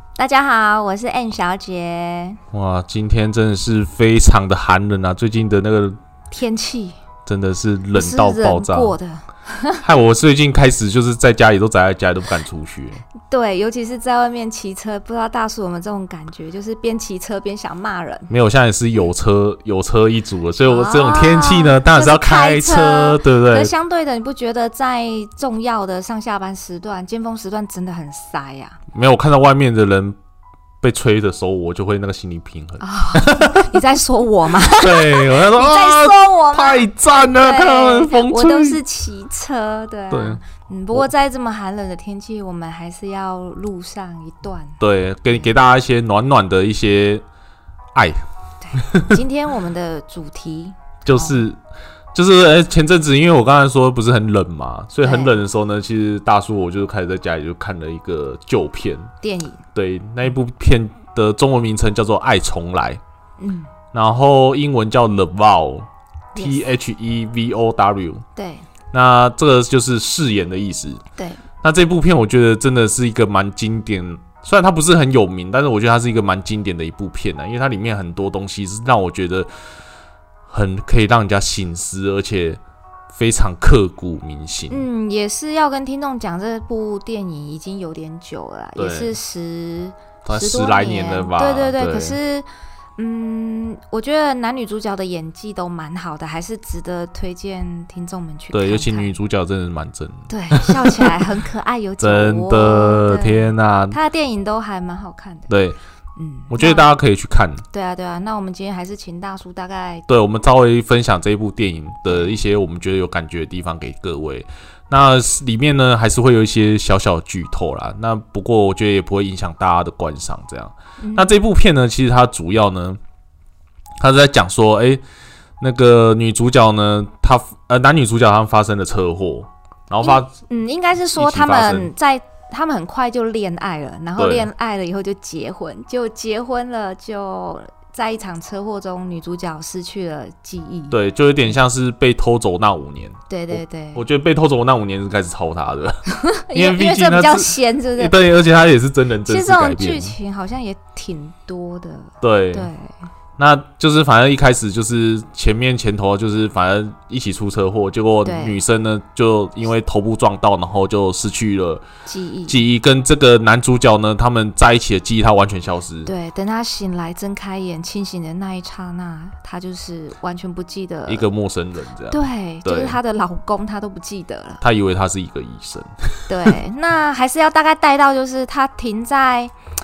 大家好，我是 N 小姐。哇，今天真的是非常的寒冷啊！最近的那个天气真的是冷到是爆炸人， 过的，害我最近开始就是在家里都宅在家里都不敢出去。对，尤其是在外面骑车，不知道大叔有没有这种感觉，就是边骑车边想骂人。没有，现在是有车有车一族了，所以我这种天气呢，哦当然是要开就是开车对不可对是？相对的，你不觉得在重要的上下班时段、尖峰时段真的很塞 啊呀、没有，我看到外面的人被吹的时候，我就会那个心理平 衡。哦你在说我吗？对，我就说你在啊，说我吗？太赞了，对看到那风我吹都是骑车的、对。嗯，不过在这么寒冷的天气，我们还是要路上一 段。对，给给大家一些暖暖的一些爱，今天我们的主题就是、哦就是呃前阵子因为我刚才说不是很冷嘛，所以很对冷的时候呢，其实大叔我就开始在家里就看了一个旧片，电影，对，那一部片的中文名称叫做《爱重来》，嗯，然后英文叫 The Vow，T yes， H E V O W，对那这个就是誓言的意思。对，那这部片我觉得真的是一个蛮经典，虽然它不是很有名，但是我觉得它是一个蛮经典的一部片啊呢、因为它里面很多东西是让我觉得很可以让人家醒思，而且非常刻骨铭心。嗯，也是要跟听众讲，这部电影已经有点久了啦，对也是十它十十多来年了吧？对对对对，可是。嗯，我觉得男女主角的演技都蛮好的，还是值得推荐听众们去看看。对，尤其女主角真的是蛮真的，对笑起来很可 爱，有酒真窝的对天哪、他的电影都还蛮好看的。对，嗯，我觉得那大家可以去看。对啊对啊，那我们今天还是请大叔大概对，我们稍微分享这一部电影的一些我们觉得有感觉的地方给各位。那里面呢，还是会有一些小小的剧透啦。那不过我觉得也不会影响大家的观赏。这样，嗯那这部片呢，其实它主要呢，它是在讲说，诶，那个女主角呢，她呃男女主角他们发生了车祸，然后发、嗯，应该是疫说情他发们生在他们很快就恋爱了，然后对恋爱了以后就结婚，就结婚了就在一场车祸中，女主角失去了记忆。对，就有点像是被偷走那五年。对对对，我觉得被偷走那五年是开始抄她的，因为因因为毕竟这它比较是仙，是不 是？对，而且她也是真人真事其实这改种剧编。情好像也挺多的，对对那就是反正一开始就是前面前头就是反正一起出车祸，结果对女生呢就因为头部撞到，然后就失去了记忆。记忆，跟这个男主角呢他们在一起的记忆他完全消失。对，等她醒来、睁开眼、清醒的那一刹那，她就是完全不记得一个陌生人这样，对，就是对她的老公，她都不记得了。他以为他是一个医生， 对，那还是要大概带到，就是他停在